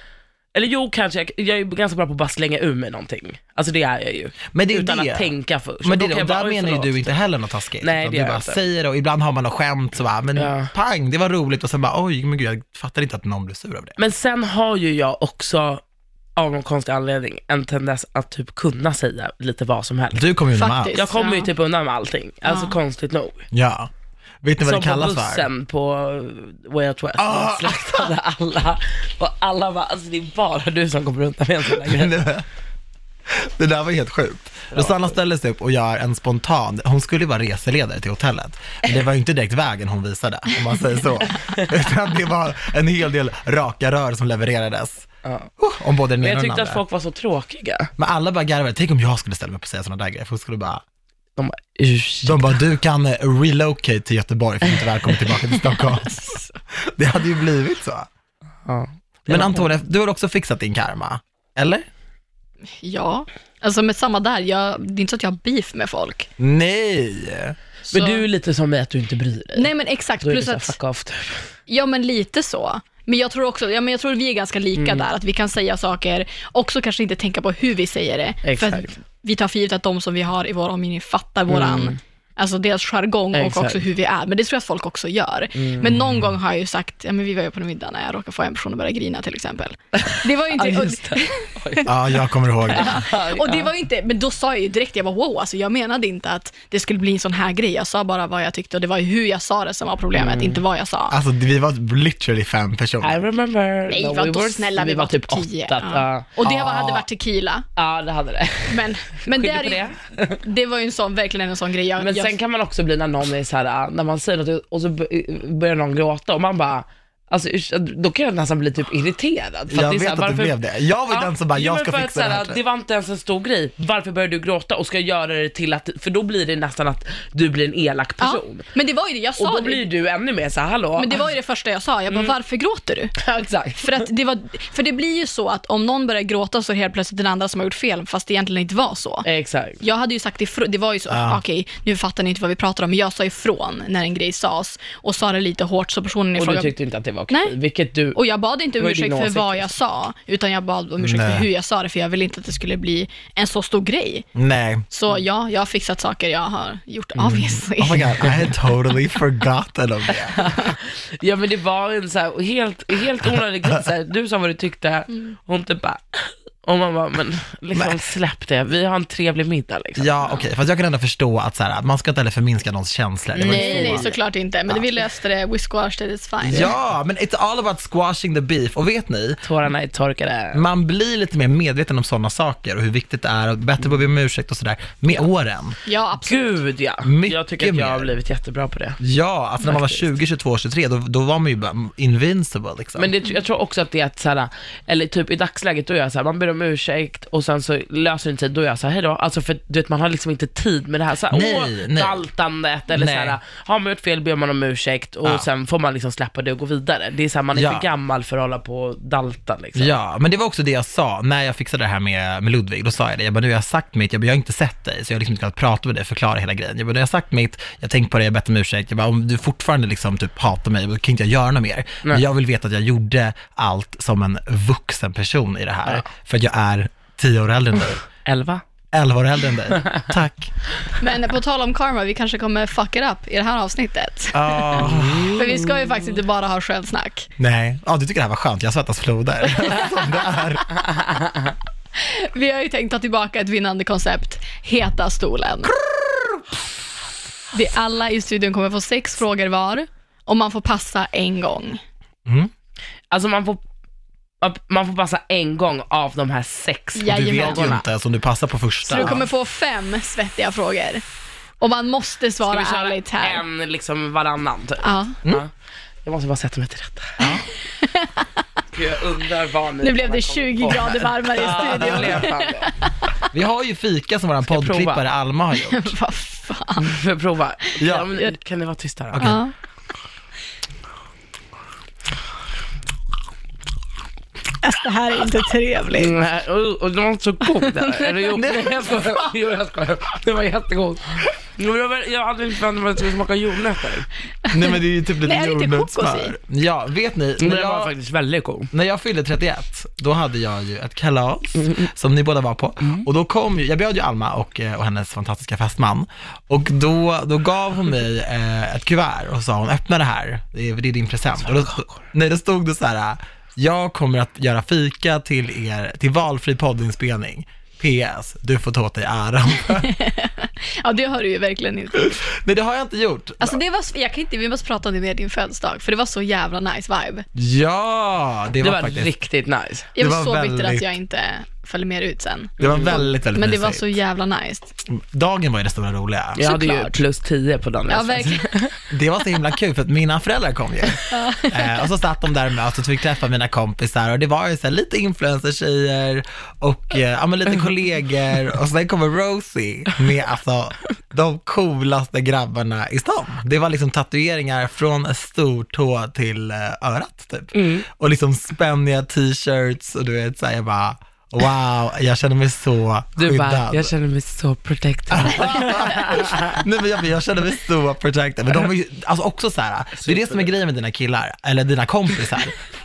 Eller jo kanske, jag, jag är ju ganska bra på att bara slänga ur mig någonting. Alltså det är jag ju. Men det är ju Utan det. att tänka först. Men det, Då kan och jag bara, där oj, menar ju förlåt. du inte heller något taskigt. Nej, utan det du gör bara jag inte. säger det och ibland har man något skämt så bara, men Ja. pang, det var roligt och sen bara, oj, men gud, jag fattar inte att någon blev sur över det. Men sen har ju jag också av någon konstig anledning en tendens att typ kunna säga lite vad som helst. Du kom ju undan med allt. Faktiskt. Jag kommer ju Ja. typ undan med allting, alltså konstigt nog. Ja. Vet ni vad Som det på kallas för? bussen på eh, Way Out West, Ah! oh! slaktade alla och alla bara, alltså det är bara du som kommer undan med en sån där grej. Det där var helt sjukt. Rosanna ställer sig upp och gör en spontan, hon skulle ju vara reseledare till hotellet, men det var ju inte direkt vägen hon visade, om man säger så. Utan det var en hel del raka rör som levererades. Ja. Oh, om både den Men ena och jag den tyckte att andra. folk var så tråkiga. Men alla bara garvade, tänk om jag skulle ställa mig upp och säga sådana där grejer, för hon skulle bara De bara, ursäkta. De bara, du kan eh, relocate till Göteborg för du är inte välkommen tillbaka till Stockholm. Det hade ju blivit så. Ja. Men Antonija, du har också fixat din karma, eller? Ja, alltså med samma där, jag, det är inte så att jag har beef med folk. Nej! Så. Men du är lite som mig att du inte bryr dig. Nej men exakt, Då är du plus såhär, att, fuck off typ. ja men lite så. Men jag tror också, ja, men jag tror vi är ganska lika Mm. där, att vi kan säga saker, också kanske inte tänka på hur vi säger det. För att Exakt. Mm. vi tar för givet att de som vi har i vår omgivning fattar våran, alltså deras jargong och Exakt. Mm. också hur vi är. Men det tror jag att folk också gör. Men någon gång har jag ju sagt, ja men vi var ju på en middag när jag råkade få en person att börja grina till exempel. Det var ju inte, Ja, just det. Oj. Ja, jag kommer ihåg det. Och det var ju inte, men då sa jag ju direkt, jag var wow, alltså jag menade inte att det skulle bli en sån här grej. Jag sa bara vad jag tyckte och det var ju hur jag sa det som var problemet, Mm. inte vad jag sa. Alltså, vi var literally fem I personer. remember. Nej, No, we vadå were- snälla, vi var typ tio. åtta. Ja. Ja. Och det Ja. var, hade varit tequila. Ja, det hade det. Men, men det, Skyller är på ju, det var ju en sån, verkligen en sån grej. Jag, Men jag, sen kan man också bli när någon är så här, ah, när man säger något och så b- börjar någon gråta och man bara, alltså ursä- då kan jag nästan bli typ irriterad. För Jag det är så vet här, att du blev det. Jag var den som bara, jo, jag men ska för att fixa så det här. Det var inte ens en stor grej. Varför börjar du gråta och ska göra det till att, för då blir det nästan att du blir en elak ja. person. Men det var ju det, jag Och sa då det. blir Mm. du ännu mer så här, hallå? Men det var ju det första jag sa, jag bara, varför gråter du? Ja, Exakt. För, att det var, för det blir ju så att om någon börjar gråta så är det helt plötsligt den andra som har gjort fel, fast det egentligen inte var så. Exakt. Jag hade ju sagt ifrån, det var ju så, Ja. okej, nu fattar ni inte vad vi pratar om, men jag sa ifrån när en grej sades och sa det lite hårt så personen i Och du fråga tyckte inte att det var sak. Nej. Vilket du... Och jag bad inte om Vad är din ursäkt för åsikt? vad jag sa, utan jag bad om ursäkt Nej. för hur jag sa det, för jag ville inte att det skulle bli en så stor grej. Nej. Så ja, jag har fixat saker jag har gjort, obviously. Mm. Oh my god, I had totally forgotten of that. Ja men det var en så här, helt, helt onödig grej. Så här, Du sa vad du tyckte och hon typ bara... Och man bara, men liksom släpp det. Vi har en trevlig middag liksom. Ja, okej, fast jag kan ändå förstå att så här, man ska inte heller förminska någons känslor. Det var ju Nej, så. nej, såklart inte. Men vi löste det, we squashed it, it's fine. Ja, men it's all about squashing the beef. Och vet ni, Tårarna är torkade. man blir lite mer medveten om sådana saker och hur viktigt det är och bättre på att be om ursäkt och sådär med åren. Ja, absolut. Gud ja. Mycket jag tycker att jag har mer. blivit jättebra på det. Ja, alltså när man var Faktiskt. 20, 22, 23, då, då var man ju bara invincible liksom. Men det, jag tror också att det är att såhär, eller typ i dagsläget då är jag såhär, man ber om ursäkt och sen så löser det inte sig, då är jag såhär, hejdå. Alltså för du vet man har liksom inte tid med det här såhär, Nej, nej. åh, daltandet eller Nej. såhär, har man gjort fel ber man om ursäkt och Ja. sen får man liksom släppa det och gå vidare. Det är såhär, man är Ja. för gammal för att hålla på och dalta liksom. Ja, men det var också det jag sa när jag fixade det här med, med Ludvig. Då sa jag det, jag bara, nu har jag sagt mitt, jag, bara, jag har inte sett dig, så jag har liksom inte kunnat prata med dig, förklara hela grejen. Jag bara, nu har jag sagt mitt, jag har tänkt på det, jag har bett om ursäkt. Jag bara, om du fortfarande liksom typ hatar mig, då kan inte jag göra något mer. Men Nej. jag vill veta att jag gjorde allt som en vuxen person i det här, för att jag är tio år äldre än dig. Elva? Elva år äldre än dig. Tack. Men på tal om karma, vi kanske kommer fuck it up i det här avsnittet. Ah. Ah. För vi ska ju faktiskt inte bara ha självsnack. Nej, ja, du tycker det här var skönt, jag svettas floder. som det är. Vi har ju tänkt ta tillbaka ett vinnande koncept, Heta stolen. Vi alla i studion kommer få sex frågor var och man får passa en gång. Alltså man får, man får passa en gång av de här sex. Ja. Du vet ju Jajamän. inte ens om du passar på första. Så du kommer få fem svettiga frågor. Och man måste Ska svara vi ärligt köra här. en liksom varannan typ? Ja. Ja. Jag måste bara sätta mig till rätta. Gud, jag undrar vad ni Nu blev kommer det komma 20 på. grader varmare i Ja, Ah, det studion. blev fan det. Vi har ju fika som vår poddklippare prova? Alma har gjort. Vad fan. Får jag prova? Ja. Ja, men, eh, kan ni vara tysta då? Ja. Alltså, det här är inte trevligt. Nej, Mm, och, och den var inte så god där. Eller jo, nej, jag skojar. Jo, jag skojar. Den var jättegod. Men jag var- Jag hade inte förväntat mig att det skulle smaka jordnötter. Nej men det är ju typ lite Nej, är det inte jordnötssmör. Ja, vet ni, Men när den var jag, faktiskt väldigt god. när jag fyllde 31, då hade jag ju ett kalas Mm, som ni båda var på. Och då kom ju, jag bjöd ju Alma och, eh, och hennes fantastiska fästman. Och då, då gav hon mig eh, ett kuvert och sa hon, öppna det här, det är, det är din present. Och då, nej, då stod det så här, "Eh, jag kommer att göra fika till er, till valfri poddinspelning. PS, du får ta åt dig äran. Ja, det har du ju verkligen inte. nej, det har jag inte gjort. Alltså det var, s- jag kan inte, vi måste prata om det mer din födelsedag, för det var så jävla nice vibe. Ja, det Det var, var faktiskt, riktigt nice. Jag Det var, var så bitter väldigt- att jag inte följde med ut sen. det var väldigt, väldigt Men det var mysigt. så jävla nice. Dagen var ju det stora roliga. Jag hade ju Såklart. plus 10 på den. Ja, resan. verkligen. Det var så himla kul för att mina föräldrar kom ju. Eh, och så satt de där och möts och fick träffa mina kompisar och det var ju så här, lite influencertjejer och eh, ja, men lite kollegor och sen kommer Rosie med alltså de coolaste grabbarna i stan. Det var liksom tatueringar från stortå till eh, örat typ. Mm. Och liksom spänniga t-shirts och du vet så här, jag bara Wow, jag känner mig så Du skyddad. bara, jag känner mig så protected. Nej men jag, jag känner mig så protected. Men de är ju, alltså också så här, det är det som är grejen med dina killar, eller dina kompisar.